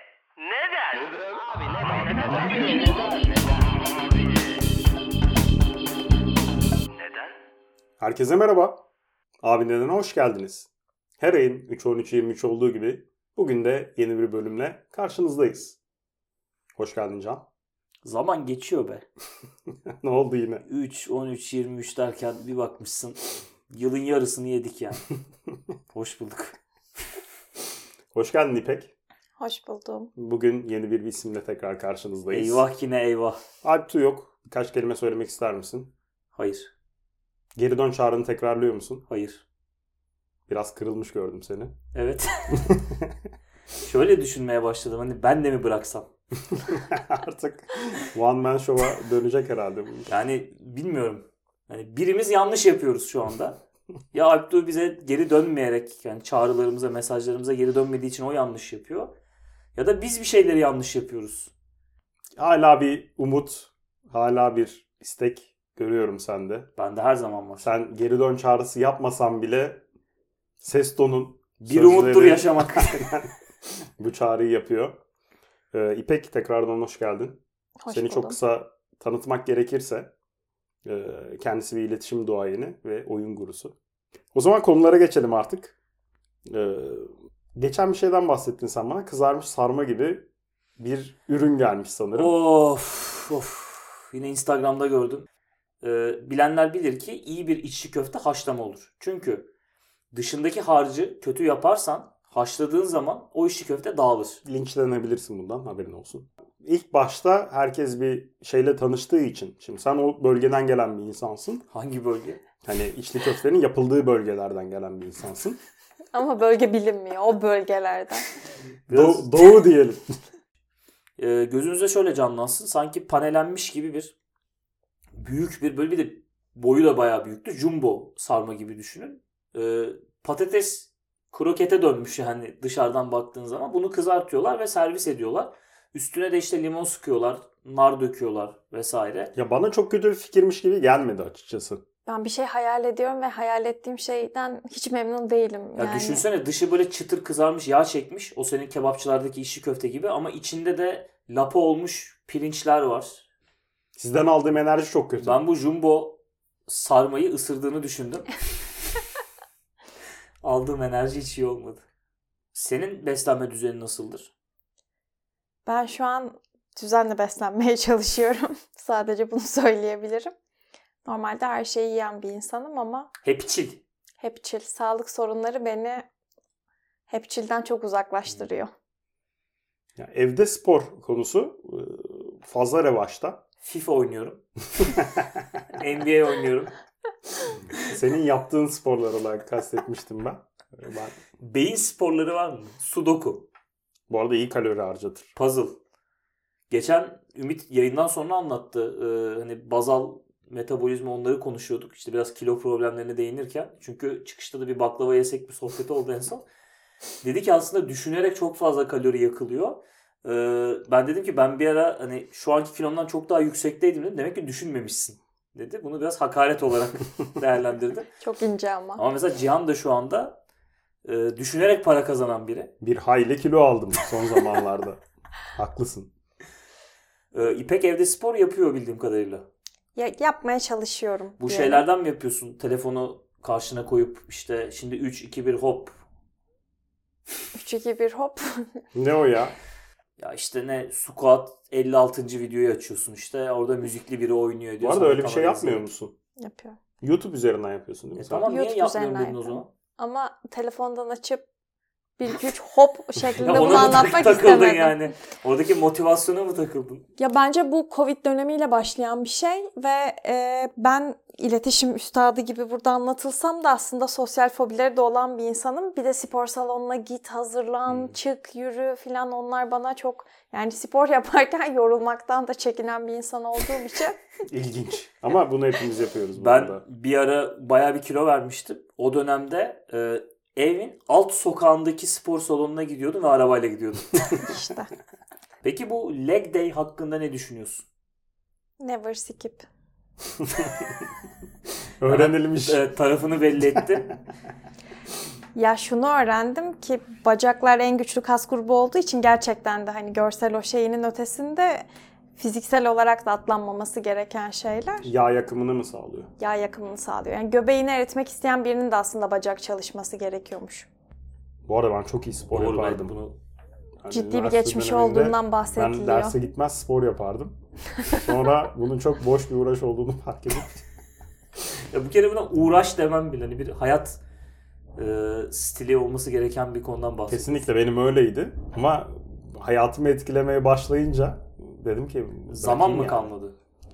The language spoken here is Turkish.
neden? Abi neden? Neden? Herkese merhaba. Abi neden hoş geldiniz. Her ayın 3-13-23 olduğu gibi bugün de yeni bir bölümle karşınızdayız. Hoş geldin Can. Zaman geçiyor be. ne oldu yine? 3, 13, 23 derken bir bakmışsın. Yılın yarısını yedik yani. Hoş bulduk. Hoş geldin İpek. Hoş buldum. Bugün yeni bir isimle tekrar karşınızdayız. Eyvah yine eyvah. Alp Tu yok. Birkaç kelime söylemek ister misin? Hayır. Geri dön çağrını tekrarlıyor musun? Hayır. Biraz kırılmış gördüm seni. Evet. Şöyle düşünmeye başladım. Hani ben de mi bıraksam? Artık One Man Show'a dönecek herhalde bu. iş. Yani bilmiyorum. Hani birimiz yanlış yapıyoruz şu anda. Ya Alptu bize geri dönmeyerek yani çağrılarımıza, mesajlarımıza geri dönmediği için o yanlış yapıyor. Ya da biz bir şeyleri yanlış yapıyoruz. Hala bir umut, hala bir istek görüyorum sende. Ben de her zaman var. Sen geri dön çağrısı yapmasan bile ses tonun Bir umuttur sözleri yaşamak. bu çağrıyı yapıyor. Ee, İpek tekrardan hoş geldin. Hoş Seni buldum. çok kısa tanıtmak gerekirse e, kendisi bir iletişim duayeni ve oyun gurusu. O zaman konulara geçelim artık. Ee, geçen bir şeyden bahsettin sen bana. Kızarmış sarma gibi bir ürün gelmiş sanırım. Of of. Yine Instagram'da gördüm. Ee, bilenler bilir ki iyi bir içli köfte haşlama olur. Çünkü dışındaki harcı kötü yaparsan haşladığın zaman o içli köfte dağılır. linçlenebilirsin bundan haberin olsun. İlk başta herkes bir şeyle tanıştığı için. Şimdi sen o bölgeden gelen bir insansın. Hangi bölge? Hani içli köftenin yapıldığı bölgelerden gelen bir insansın. Ama bölge bilinmiyor o bölgelerden. Biraz- Do- doğu diyelim. Ee, gözünüzde şöyle canlansın. Sanki panelenmiş gibi bir büyük bir böyle bir de boyu da bayağı büyüktü. Jumbo sarma gibi düşünün. Ee, patates krokete dönmüş yani dışarıdan baktığın zaman. Bunu kızartıyorlar ve servis ediyorlar. Üstüne de işte limon sıkıyorlar, nar döküyorlar vesaire. Ya bana çok kötü bir fikirmiş gibi gelmedi açıkçası. Ben bir şey hayal ediyorum ve hayal ettiğim şeyden hiç memnun değilim. Ya yani. düşünsene dışı böyle çıtır kızarmış, yağ çekmiş. O senin kebapçılardaki işi köfte gibi ama içinde de lapa olmuş pirinçler var. Sizden aldığım enerji çok kötü. Ben bu jumbo sarmayı ısırdığını düşündüm. Aldığım enerji hiç iyi olmadı. Senin beslenme düzeni nasıldır? Ben şu an düzenli beslenmeye çalışıyorum. Sadece bunu söyleyebilirim. Normalde her şeyi yiyen bir insanım ama Hep çil. hep çil. Sağlık sorunları beni hep çilden çok uzaklaştırıyor. Hmm. Ya evde spor konusu e, fazla revaçta. FIFA oynuyorum. NBA oynuyorum. Senin yaptığın sporlar olarak kastetmiştim ben. E, ben. Beyin sporları var mı? Sudoku, Bu arada iyi kalori harcatır. puzzle. Geçen Ümit yayından sonra anlattı. Ee, hani bazal metabolizma onları konuşuyorduk. İşte biraz kilo problemlerine değinirken. Çünkü çıkışta da bir baklava yesek bir sohbeti oldu en son. Dedi ki aslında düşünerek çok fazla kalori yakılıyor. Ee, ben dedim ki ben bir ara hani şu anki kilomdan çok daha yüksekteydim dedim. Demek ki düşünmemişsin dedi. Bunu biraz hakaret olarak değerlendirdi. Çok ince ama. Ama mesela Cihan da şu anda e, düşünerek para kazanan biri. Bir hayli kilo aldım son zamanlarda. Haklısın. Ee, İpek evde spor yapıyor bildiğim kadarıyla. Ya- yapmaya çalışıyorum. Bu diyelim. şeylerden mi yapıyorsun? Telefonu karşına koyup işte şimdi 3 2 1 hop. 3 2 1 hop. Ne o ya? Ya işte ne squat 56. videoyu açıyorsun işte orada müzikli biri oynuyor diyor. Bu arada Sana öyle bir şey kamerayı yapmıyor izliyor. musun? Yapıyorum. YouTube üzerinden yapıyorsun değil mi? E sen? tamam niye YouTube yapmıyorum üzerinden dedin o zaman? Ama telefondan açıp 1 2 3 hop şeklinde Ya bunu ona mı anlatmak takıldın istemedim. yani? Oradaki motivasyona mı takıldın? Ya bence bu Covid dönemiyle başlayan bir şey ve e, ben iletişim üstadı gibi burada anlatılsam da aslında sosyal fobileri de olan bir insanım. Bir de spor salonuna git, hazırlan, Hmm. çık, yürü filan onlar bana çok yani spor yaparken yorulmaktan da çekinen bir insan olduğum için İlginç. Ama bunu hepimiz yapıyoruz bu Ben arada. bir ara bayağı bir kilo vermiştim. O dönemde e, evin alt sokağındaki spor salonuna gidiyordum ve arabayla gidiyordum. işte Peki bu leg day hakkında ne düşünüyorsun? never skip. Öğrenilmiş. E, tarafını belli etti. Ya şunu öğrendim ki bacaklar en güçlü kas grubu olduğu için gerçekten de hani görsel o şeyinin ötesinde fiziksel olarak da atlanmaması gereken şeyler Yağ yakımını mı sağlıyor? yağ yakımını sağlıyor. Yani göbeğini eritmek isteyen birinin de aslında bacak çalışması gerekiyormuş. Bu arada ben çok iyi spor Doğru ben yapardım. bunu Hani Ciddi bir üniversite geçmiş döneminde olduğundan Ben bahsediliyor. derse gitmez spor yapardım. Sonra bunun çok boş bir uğraş olduğunu fark edip Ya bu kere buna uğraş demem bile hani bir hayat e, stili olması gereken bir konudan bahsediyoruz. kesinlikle benim öyleydi. Ama hayatımı etkilemeye başlayınca dedim ki Zaman bırakayım yani. mı kalmadı?